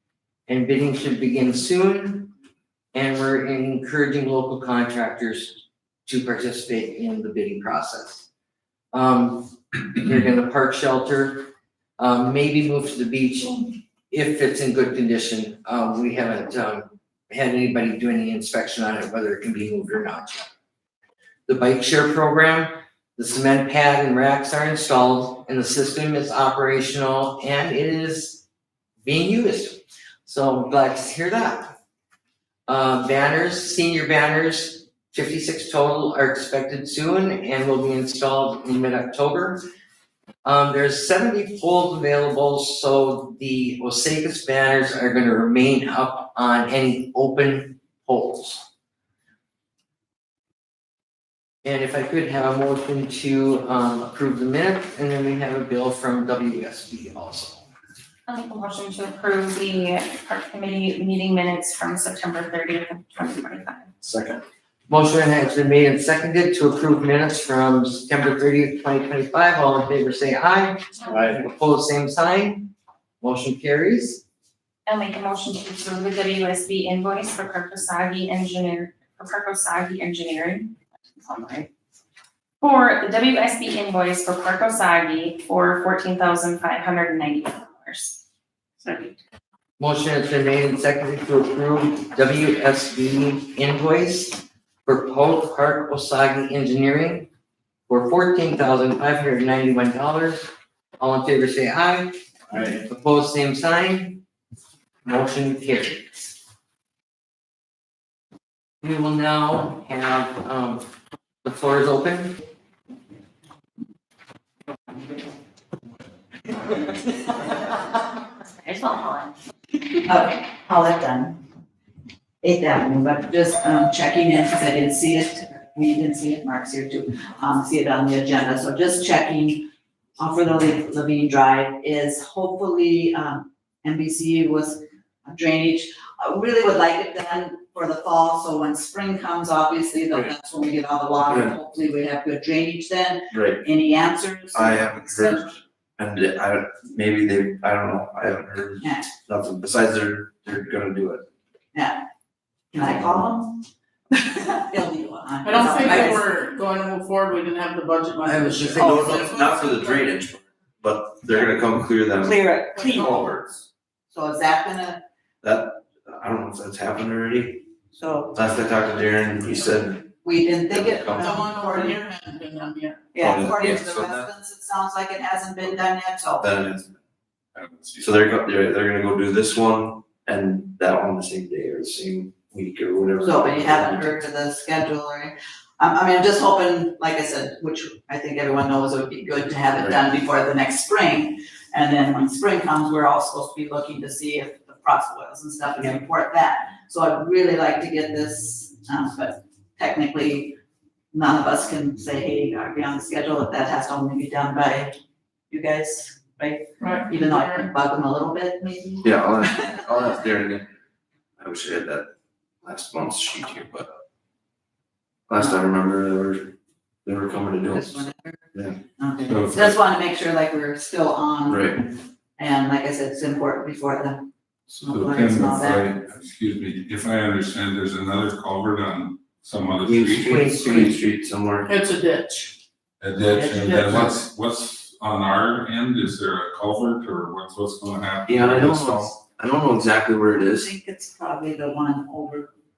and bidding should begin soon. And we're encouraging local contractors to participate in the bidding process. Um, they're gonna park shelter, um, maybe move to the beach if it's in good condition. Um, we haven't, um, had anybody do any inspection on it, whether it can be moved or not yet. The bike share program, the cement pad and racks are installed and the system is operational and it is being used. So I'm glad to hear that. Uh, banners, senior banners, fifty-six total are expected soon and will be installed in mid-October. Um, there's seventy poles available, so the Osakas banners are gonna remain up on any open poles. And if I could have a motion to um approve the minute, and then we have a bill from WSB also. I'll make a motion to approve the park committee meeting minutes from September thirtieth of twenty twenty-five. Second. Motion has been made and seconded to approve minutes from September thirtieth, twenty twenty-five. All in favor, say aye. Aye. Opposed, same sign. Motion carries. I'll make a motion to approve the WSB invoice for Kirkosagi Engineer, for Kirkosagi Engineering. That's all right. For the WSB invoice for Kirkosagi for fourteen thousand five hundred and ninety dollars. Sorry. Motion has been made and seconded to approve WSB invoice for Polk Park Osage Engineering for fourteen thousand five hundred ninety-one dollars. All in favor, say aye. Aye. Opposed, same sign. Motion carries. We will now have, um, the floor is open. I just want Helen. Okay, all that done. Eighth Avenue, but just um, checking in, because I didn't see it, we didn't see it, Mark's here too, um, see it on the agenda, so just checking. uh, for the Lev- Levine Drive is hopefully, um, NBC was drainage. I really would like it done for the fall, so when spring comes, obviously, though, that's when we get all the water, Right. hopefully we have good drainage then. Right, Any answers? I haven't heard, and I, don't- maybe they, I don't know, I haven't heard Yeah. nothing, besides they're, they're gonna do it. Can I call them? They'll be on. I don't think I they just- were going to move forward, we didn't have the budget money. Oh, I was just saying- Oh, Oh, No, no, not for the drainage, but they're gonna come clear them Clear it, clean it. culverts. So is that gonna, That, I don't know if that's happened already, so last I talked to Darren, he said, we didn't think it. Come Someone over here hadn't been done yet. Yeah, according Yeah, to the so that- residents, it sounds like it hasn't been done yet, so. then it's. So they're go, they're, they're gonna go do this one and that one the same day or the same week or whatever. So, but you haven't heard to the schedule or, I, I mean, I'm just hoping, like I said, which I think everyone knows, it would be good to have it done before the next spring. And then when spring comes, we're all supposed to be looking to see if the frost boils and stuff and report that. So I'd really like to get this, um, but technically, none of us can say, hey, are we on the schedule, that has to only be done by you guys, right? Right. Even though I can bug them a little bit, maybe. Yeah, I'll ask, I'll ask Darren again. I wish I had that last month's sheet here, but last I remember, they were, they were coming to do Just it. whatever. Yeah. Okay, So- just wanna make sure like we're still on. Right. And like I said, it's important before the, So Like then, it's if not I, excuse me, if I understand, there's another culvert on some other Queen street, Street, Queen Street somewhere. It's a ditch. a ditch, Yes. and then what's, what's on our end, is there a culvert, or what's, what's gonna happen? Yeah, I don't know, Install? I don't know exactly where it I is. think it's probably the one over,